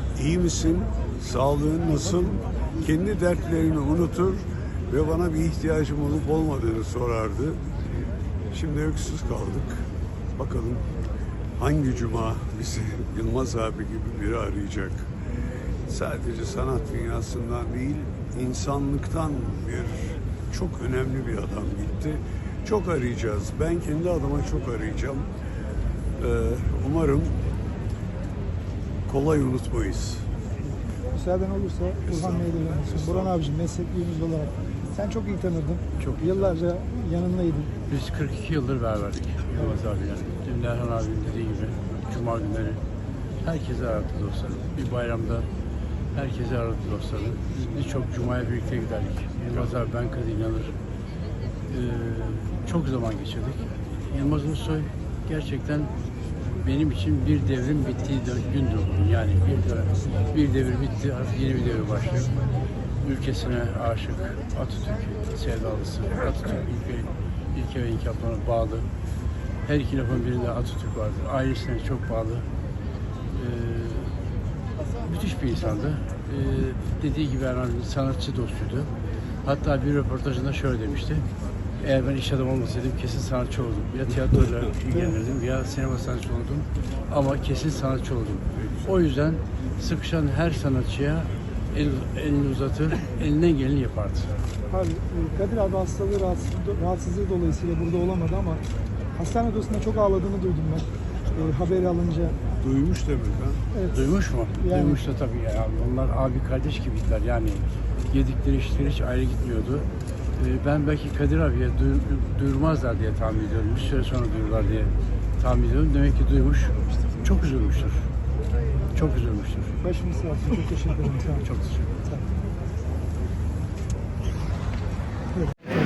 İyi misin? Sağlığın nasıl? Kendi dertlerini unutur ve bana bir ihtiyacım olup olmadığını sorardı. Şimdi öksüz kaldık. Bakalım hangi cuma bizi Yılmaz abi gibi biri arayacak. Sadece sanat dünyasından değil, insanlıktan bir çok önemli bir adam gitti. Çok arayacağız. Ben kendi adıma çok arayacağım. Ee, umarım kolay unutmayız. Müsaaden olursa Burhan Bey'le dönüyorsun. Burhan abicim meslekliğimiz olarak sen çok iyi tanırdın. Çok Yıllarca yanındaydın. Biz 42 yıldır beraberdik Yılmaz abiyle. Dün Erhan abinin dediği gibi Cuma günleri herkese aradı dostlarım. Bir bayramda herkese aradı dostlarım. Biz birçok Cuma'ya birlikte giderdik. Yılmaz abi ben Kadir inanır. Ee, çok zaman geçirdik. Yılmaz Ulusoy gerçekten benim için bir devrin bittiği gündür bugün. Yani bir, bir devir bitti, artık yeni bir devir başlıyor. Ülkesine aşık, Atatürk sevdalısı, Atatürk ilke, ilke ve inkılaplarına bağlı. Her iki lafın birinde Atatürk vardır. Ailesine çok bağlı. Ee, müthiş bir insandı. Ee, dediği gibi abi sanatçı dostuydu. Hatta bir röportajında şöyle demişti. Eğer ben iş adamı olmasaydım kesin sanatçı olurdum. Ya tiyatroyla ilgilenirdim ya sinema sanatçı olurdum. Ama kesin sanatçı olurdum. O yüzden sıkışan her sanatçıya el, elini uzatır, elinden geleni yapardı. Abi e, Kadir abi hastalığı rahatsızlığı, rahatsızlığı dolayısıyla burada olamadı ama hastane odasında çok ağladığını duydum ben. E, haberi alınca. Duymuş demek ha. Evet. Duymuş mu? Yani- Duymuş da tabii ya. Onlar abi kardeş gibiydiler yani. Yedikleri içtikleri hiç ayrı gitmiyordu. Ee, Ben belki Kadir abiye duy- duyurmazlar diye tahmin ediyorum. Bir süre sonra duyururlar diye tahmin ediyorum. Demek ki duymuş. Çok üzülmüştür. Çok üzülmüştür. Başımız sağ olsun. Çok teşekkür ederim. Çok teşekkür ederim.